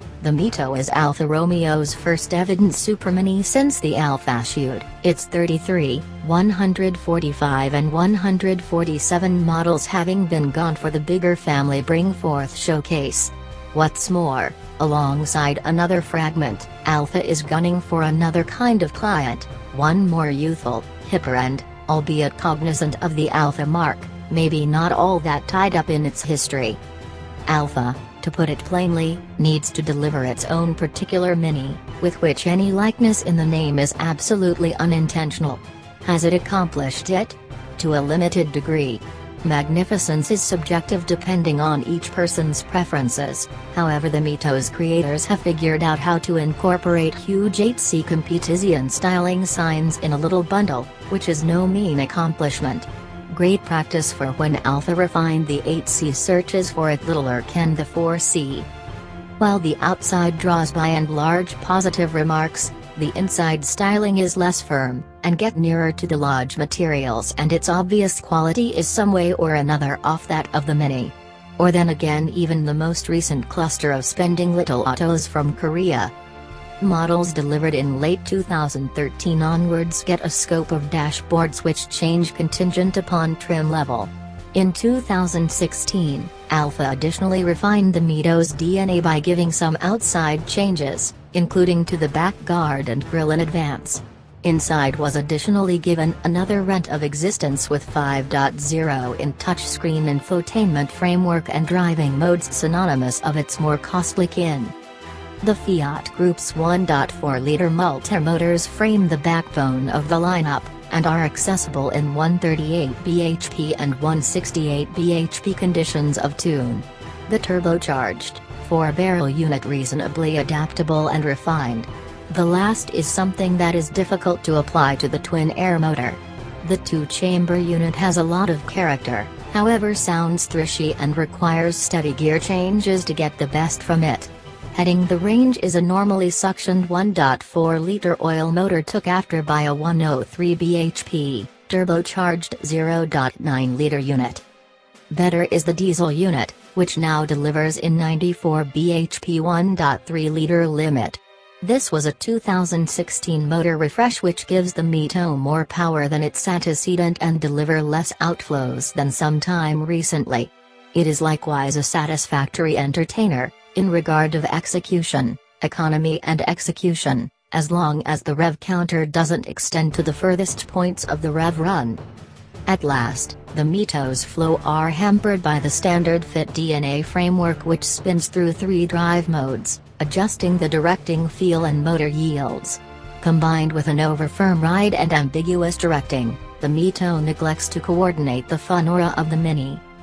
The Mito is Alfa Romeo's first evidence Supermini since the Alfa. Its 33, 145 and 147 models having been gone for the bigger family bring forth showcase. What's more, alongside another fragment, Alfa is gunning for another kind of client, one more youthful, hipper and, albeit cognizant of the Alfa mark, maybe not all that tied up in its history. Alfa, to put it plainly, needs to deliver its own particular Mini, with which any likeness in the name is absolutely unintentional. Has it accomplished it? To a limited degree. Magnificence is subjective depending on each person's preferences, however the Mito's creators have figured out how to incorporate huge 8C competition styling signs in a little bundle, which is no mean accomplishment. Great practice for when Alfa refined the 8C searches for it littler can the 4C. While the outside draws by and large positive remarks, the inside styling is less firm, and get nearer to the Lodge materials and its obvious quality is some way or another off that of the Mini. Or then again even the most recent cluster of spending little autos from Korea, Models delivered in late 2013 onwards get a scope of dashboard switch change contingent upon trim level. In 2016, Alfa additionally refined the Mito's DNA by giving some outside changes, including to the back guard and grille in advance. Inside was additionally given another rent of existence with 5.0 in touchscreen infotainment framework and driving modes synonymous of its more costly kin. The Fiat Group's 1.4-liter multimotors frame the backbone of the lineup, and are accessible in 138 bhp and 168 bhp conditions of tune. The turbocharged, four-barrel unit reasonably adaptable and refined. The last is something that is difficult to apply to the twin-air motor. The two-chamber unit has a lot of character, however sounds thrashy and requires steady gear changes to get the best from it. Heading the range is a normally suctioned 1.4-liter oil motor took after by a 103 bhp, turbocharged 0.9-liter unit. Better is the diesel unit, which now delivers in 94 bhp 1.3-liter limit. This was a 2016 motor refresh which gives the Mito more power than its antecedent and deliver less outflows than some time recently. It is likewise a satisfactory entertainer, in regard of execution, economy and execution, as long as the rev counter doesn't extend to the furthest points of the rev run. At last, the Mito's flow are hampered by the standard fit DNA framework which spins through three drive modes, adjusting the directing feel and motor yields. Combined with an over-firm ride and ambiguous directing, the Mito neglects to coordinate the fun aura of the Mini.